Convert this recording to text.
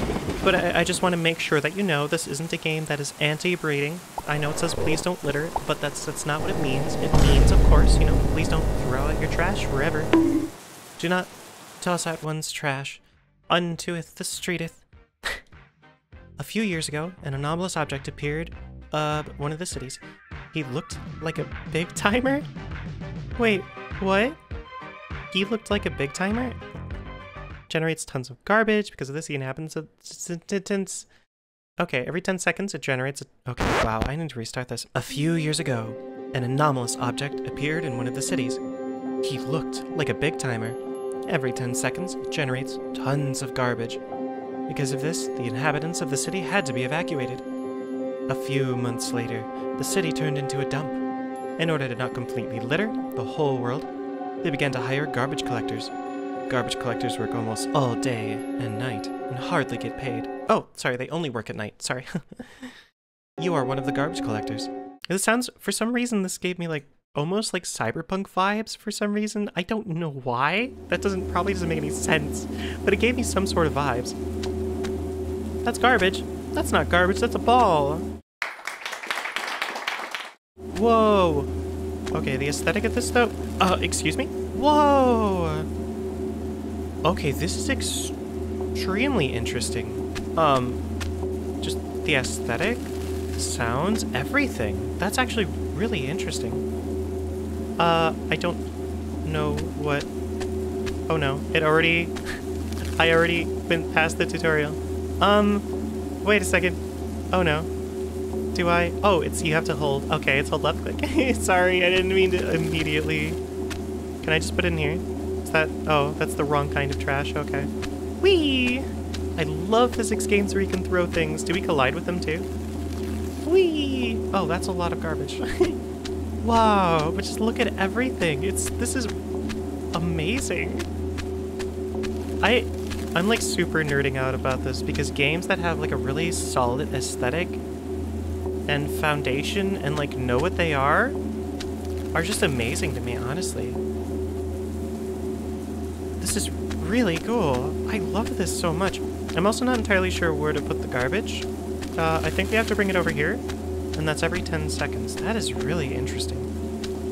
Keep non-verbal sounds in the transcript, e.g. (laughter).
But I, I just want to make sure that you know this isn't a game that is anti-breeding. I know it says please don't litter, but that's that's not what it means. It means, of course, you know, please don't throw out your trash wherever. Do not toss out one's trash untoeth the streeteth. (laughs) a few years ago, an anomalous object appeared uh one of the cities. He looked like a big timer? Wait, what? He looked like a big timer? Generates tons of garbage because of this. Even happens a sentence. Okay, every 10 seconds it generates a. Okay, wow, I need to restart this. A few years ago, an anomalous object appeared in one of the cities. He looked like a big timer. Every 10 seconds it generates tons of garbage. Because of this, the inhabitants of the city had to be evacuated. A few months later, the city turned into a dump. In order to not completely litter the whole world, they began to hire garbage collectors. Garbage collectors work almost all day and night and hardly get paid. Oh, sorry, they only work at night. Sorry. (laughs) you are one of the garbage collectors. This sounds, for some reason, this gave me like almost like cyberpunk vibes for some reason. I don't know why. That doesn't probably doesn't make any sense, but it gave me some sort of vibes. That's garbage. That's not garbage, that's a ball. Whoa. Okay, the aesthetic of this though. Uh, excuse me? Whoa. Okay, this is extremely interesting. Um, just the aesthetic, the sounds, everything. That's actually really interesting. Uh, I don't know what... Oh no, it already... (laughs) I already went past the tutorial. Um, wait a second. Oh no. Do I? Oh, it's you have to hold. Okay, it's hold left (laughs) click. Sorry, I didn't mean to immediately. Can I just put it in here? Is that? Oh, that's the wrong kind of trash. Okay. Whee! I love physics games where you can throw things. Do we collide with them too? Whee! Oh, that's a lot of garbage. (laughs) wow, but just look at everything. It's this is amazing. I I'm like super nerding out about this because games that have like a really solid aesthetic and foundation and like know what they are are just amazing to me, honestly. This is really cool. I love this so much. I'm also not entirely sure where to put the garbage. Uh, I think we have to bring it over here, and that's every 10 seconds. That is really interesting.